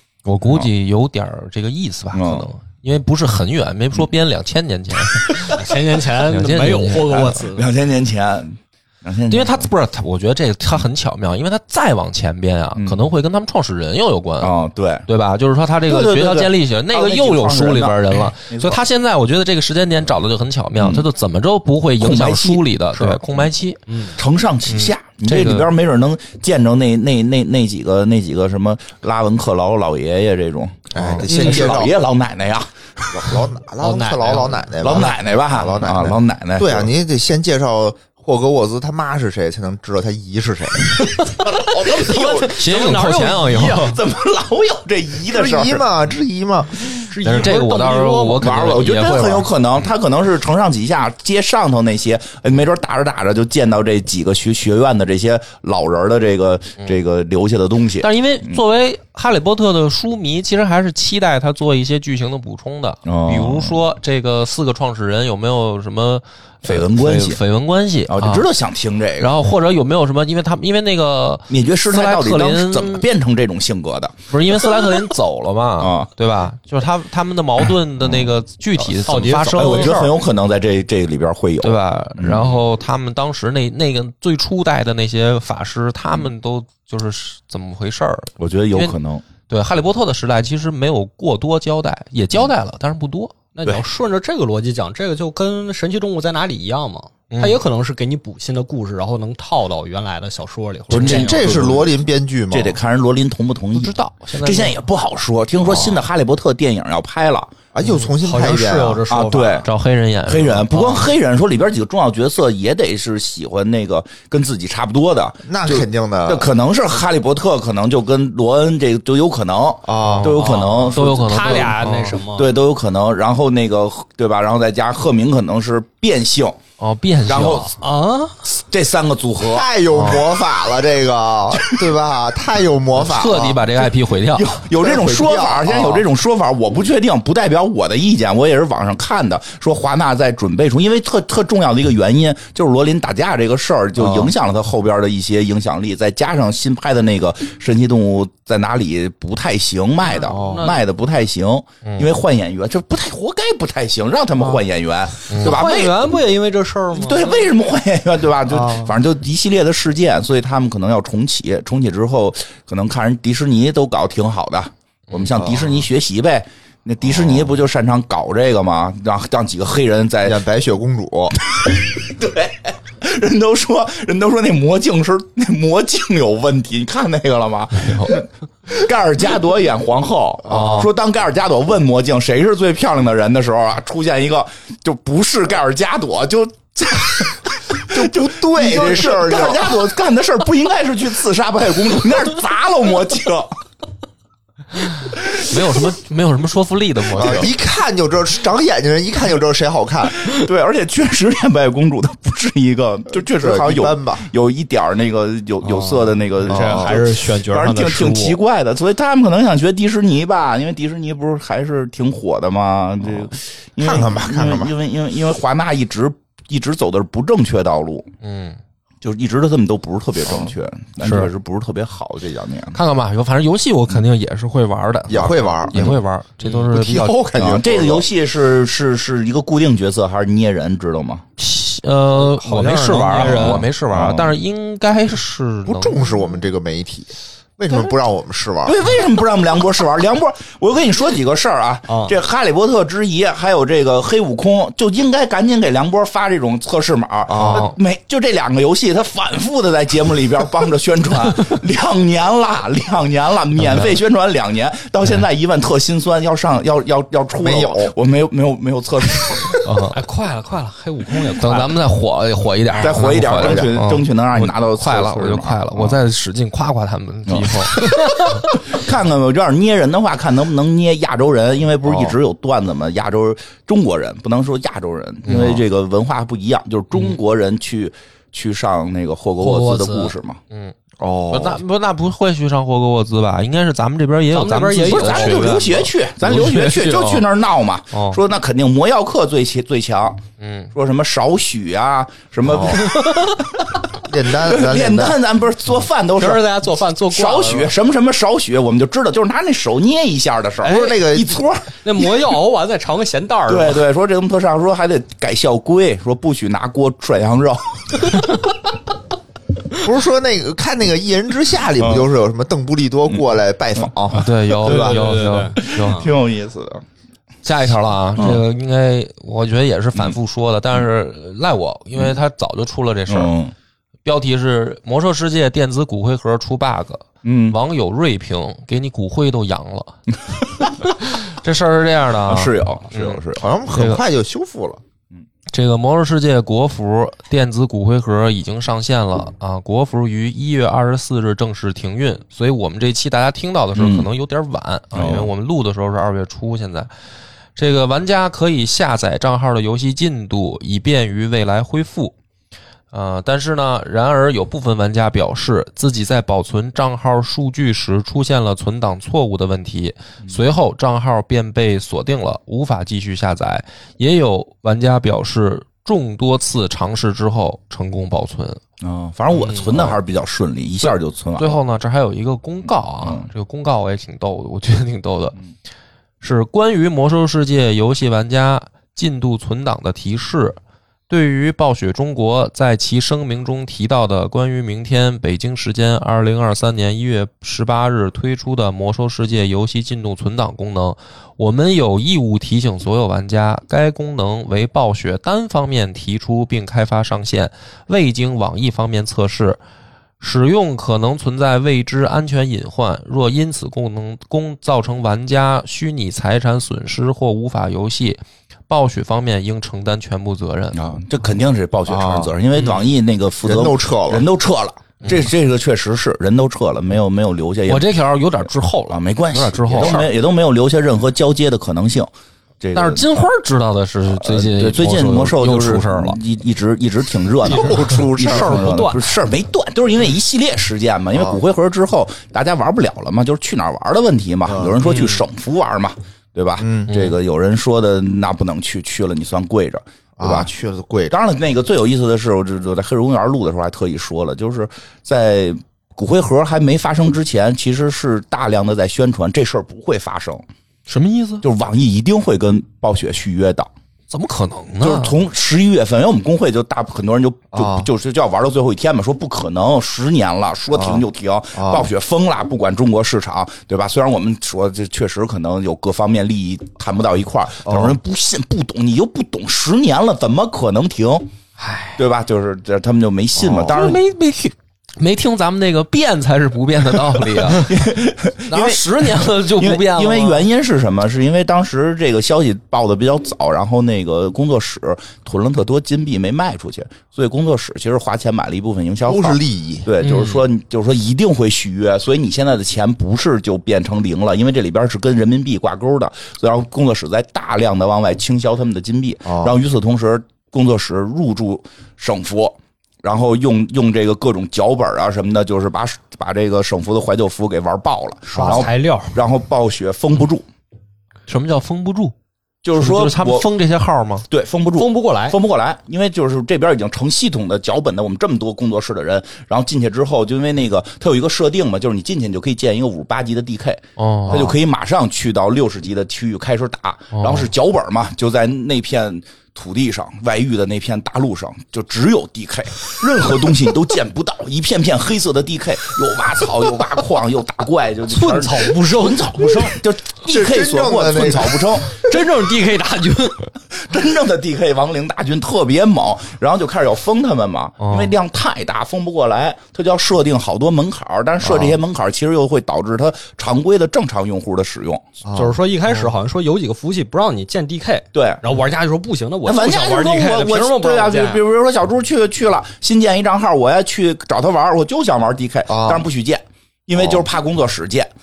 我估计有点儿这个意思吧，可嗯能因为不是很远，没说编两千年前， 前年前两千没有年霍格沃茨，两千哎年前，两千年前，嗯因为他不是，他我觉得这个他很巧妙，因为他再往前编啊，嗯可能会跟他们创始人又有关。哦，对，对吧？就是说，他这对对个对学校对建立起来，还那有个那又几有帮书人里呢边人了，没错嗯所以他现在我觉得这个时间点找的就很巧妙，他就怎么着不会影空响白期书里的对是嗯空白期。承上启下，你这嗯这个里边没准能见着那那那那几个那几个什么拉文克劳老爷爷这种，啊哎，得这先是介老绍爷老奶奶呀，老老奶老老奶奶吧老奶奶吧，老奶奶啊老奶奶，对啊，你得先介绍霍格沃兹他妈是谁，才能知道他姨是谁。写影扣钱啊，以 后。 怎么老有 这姨的之事儿一？嘛，之一嘛，但是这个我到时候我肯玩定玩，我觉也得会真很有玩。嗯可能，他可能是承上启下，接上头那些，哎没准打着打着就见到这几个学学院的这些老人儿的这个这个留下的东西。嗯但是因为作为《哈利波特》的书迷，其实还是期待他做一些剧情的补充的，哦比如说这个四个创始人有没有什么绯闻关系绯绯闻关系哦，啊你知道想听这个？然后或者有没有什么？因为他们因为那个你觉得师太到底斯莱当特林时怎么变成这种性格的？不是因为斯莱特林走了嘛， 啊对吧？就是他他们的矛盾的那个具体怎么发生到哎，底我怎么觉得很有嗯可能在这这里边会有，对吧？然后他们当时那那个最初代的那些法师，他们都就是怎么回事儿？我觉得有可能。对，哈利波特的时代其实没有过多交代，也交代了，但是不多。那你要顺着这个逻辑讲，这个就跟《神奇动物在哪里》一样嘛，嗯它也可能是给你补新的故事，然后能套到原来的小说里。或者不是电这影这是罗琳编剧吗？这得看人罗琳嗯同不同意，不知道现在这现在也哦不好说。听说新的《哈利波特》电影要拍了啊，又重新好拍像一是遍有啊这说啊法，，对，找黑人演黑人不光黑人，说里边几个重要角色也得是喜欢那个跟自己差不多的，那肯定那的。可能是哈利波特，可能就跟罗恩这都有可能啊哦都有可能，哦都有可能，他俩都有那嗯什么，对都有啊可能。然后那个对吧？然后再加赫敏可能是变性，哦变性，然后啊，这三个组合太有魔法了，这个对吧？太有魔法了，彻底把这个 IP 毁掉。有这种说法，毁掉现在有这种说法，我不确定，不代表我的意见，我也是网上看的，说华纳在准备出，因为特特重要的一个原因就是罗琳打架这个事儿，就影响了他后边的一些影响力，再加上新拍的那个《神奇动物在哪里》不太行，卖的那卖的不太行，因为换演员，这不太活该不太行，让他们换演员，对吧？换为演员不也因为这事儿吗？对，为什么换演员？对吧？就反正就一系列的事件，所以他们可能要重启。重启之后，可能看人迪士尼都搞挺好的，我们向迪士尼学习呗。那迪士尼不就擅长搞这个吗？让让几个黑人在演白雪公主， 人都说人都说那魔镜是那魔镜有问题，你看那个了吗？盖尔加朵演皇后， 哦说当盖尔加朵问魔镜谁是最漂亮的人的时候啊，出现一个就不是盖尔加朵，就 就就对这事儿就盖尔加朵干的事儿不应该是去刺杀白雪公主，应该是砸了 魔镜。没有什么没有什么说服力的魔啊镜，一看就知道，长眼睛人一看就知道谁好看。对，而且确实演白雪公主她不是一个，就确实对好像一有般吧有一点儿那个有有色的那个，哦哦这还是选角反上正挺的失误挺奇怪的，所以他们可能想学迪士尼吧，因为迪士尼不是还是挺火的嘛。哦这个因为看看吧看看吧因为因为因为因为华纳一直一直走的是不正确道路，嗯，就是一直都他们都不是特别正哦确，但是确实不是特别好这两年。看看吧，有反正游戏我肯定也是会玩的，也会玩，也会玩，这都不是比较挑，肯啊定这个游戏是是是一个固定角色还是捏人，知道吗？呃，我没试玩好像是能捏啊，人我没试玩啊嗯，但是应该是能不重视我们这个媒体，为什么不让我们试玩？ 为为什么不让我们梁博试玩？梁博，我跟你说几个事儿啊啊，这《哈利波特》之遗，还有这个黑悟空，就应该赶紧给梁博发这种测试码啊每就这两个游戏，他反复的在节目里边帮着 宣传，两年了，两年了，免费宣传两年，到现在一问特心酸，要上要要要出了没有我我没有没有没有测试，嗯哎，快了，快了，黑悟空也快等了。咱们再火火一点，再火一点，咱争们取哎嗯争取能让你拿到测快了，测我试就码快了，嗯我再使劲夸夸他们以后。看看我这样捏人的话，看能不能捏亚洲人，因为不是一直有段子嘛，亚洲中国人不能说亚洲人，因为这个文化不一样，就是中国人去去上那个霍格沃兹的故事嘛。不哦，那不那不会去上霍格沃兹吧？应该是咱们这边也有，咱咱们这边也自己有的学不是，咱们啊就院留学去，咱留留学学去去就哦去那儿闹嘛。哦说那肯定魔药课最强最强，嗯，说什么少许啊，什 么炼丹，咱炼丹，丹，咱不是做饭都平时 是在家做饭做惯了少许什么什么少许，我们就知道，就是拿那手捏一下的事儿，不是那个哎一撮儿。那魔药熬完再尝个咸淡儿。对，对，说这东特上说还得改校规，说不许拿锅涮羊肉。不是说那个看那个《一人之下》里不就是有什么邓布利多过来拜访？嗯啊对有对吧有有对对嗯有有。 挺有意思的。下一条了啊，这个应该我觉得也是反复说的，但是赖我，因嗯为他早就出了这事儿。嗯标题是《魔兽世界》电子骨灰盒出 bug，嗯，网友锐评：给你骨灰都扬了。 这事儿是这样的啊，是有是有是有。好像很快就修复了。这个《魔兽世界》国服电子骨灰盒已经上线了嗯啊！国服于一月二十四日正式停运，所以我们这期大家听到的时候嗯可能有点晚啊，哦因为我们录的时候是二月初，现在。这个玩家可以下载账号的游戏进度，以便于未来恢复。呃，但是呢，然而有部分玩家表示自己在保存账号数据时出现了存档错误的问题，随后账号便被锁定了，无法继续下载。也有玩家表示，众多次尝试之后成功保存。嗯，反正我存的还是比较顺利，一下就存完最了。后呢，这还有一个公告啊啊嗯，这个公告我也挺逗的，我觉得挺逗的，是关于《魔兽世界》游戏玩家进度存档的提示。对于暴雪中国在其声明中提到的关于明天北京时间二零二三年一月十八日推出的《魔兽世界》游戏进度存档功能，我们有义务提醒所有玩家，该功能为暴雪单方面提出并开发上线，未经网易方面测试。使用可能存在未知安全隐患，若因此功能功造成玩家虚拟财产损失或无法游戏，暴雪方面应承担全部责任。啊，这肯定是暴雪承担责任，嗯因为网易那个负责人都撤了人都撤了。这这个确实是人都撤了，没有没有留下也我这条有点滞后啊，了，没关系，有点滞后也都没也都没有留下任何交接的可能性。这个但是金花知道的是，最近呃对，最近魔兽又就是出事儿了。一一直一直挺热闹，又出事事儿不断事儿没断，啊都是因为一系列事件嘛。因为骨灰盒之后大家玩不了了嘛，就是去哪儿玩的问题嘛。有人说去省服玩嘛，对吧？啊嗯，这个有人说的那不能去，去了你算跪着，对吧啊，？去了贵着，当然了，那个最有意思的是，我这我在黑水公园录的时候还特意说了，就是在骨灰盒还没发生之前，其实是大量的在宣传这事儿不会发生，什么意思？就是网易一定会跟暴雪续约的。怎么可能呢？就是从十一月份，因为我们工会就大很多人就就、啊就是就要玩到最后一天嘛，说不可能，十年了，说啊停就停，暴雪疯了，不管中国市场，对吧？虽然我们说这确实可能有各方面利益谈不到一块儿，哦有人不信不懂，你又不懂，十年了怎么可能停？唉，哦对吧？就是这他们就没信嘛。当然没没听没听咱们那个变才是不变的道理 啊，然后十年了就因不为变了吗因为原因是什么？是因为当时这个消息报的比较早，然后那个工作室囤了特多金币没卖出去，所以工作室其实花钱买了一部分营销号都是利益。对，就是说，就是说一定会续约，所以你现在的钱不是就变成零了，因为这里边是跟人民币挂钩的，然后工作室在大量的往外倾销他们的金币，哦然后与此同时，工作室入驻省服。然后用用这个各种脚本啊什么的，就是把把这个省服的怀旧服给玩爆了，然刷后材料，然后暴雪封不住，什么叫封不住？就是说他们我封这些号吗？对封不住，封不过来。翻不过来，因为就是这边已经成系统的脚本的，我们这么多工作室的人，然后进去之后，就因为那个它有一个设定嘛，就是你进去你就可以建一个五十八级的 DK，哦他就可以马上去到六十级的区域开始打，哦然后是脚本嘛，就在那片。土地上，外域的那片大陆上，就只有 DK，任何东西你都见不到，一片片黑色的 DK，又挖草，又挖矿，又打怪，就寸草不生，寸草不生，这就 DK 真正的所过，那个寸草不生。真正 DK 大军， 真正的 DK 亡灵大军特别猛，然后就开始要封他们嘛，因为量太大，封不过来，他就要设定好多门槛儿，但是设这些门槛儿其实又会导致他常规的正常用户的使用。啊就是说一开始好像说有几个服务器不让你建 DK，啊对然后玩家就说不行，那我那玩就家想就玩说 DK，了凭什我么我不对啊，让我比建？比如说小猪去去了，新建一账号，我要去找他玩儿，我就想玩 DK，啊但是不许建。因为哦就是怕工作室建，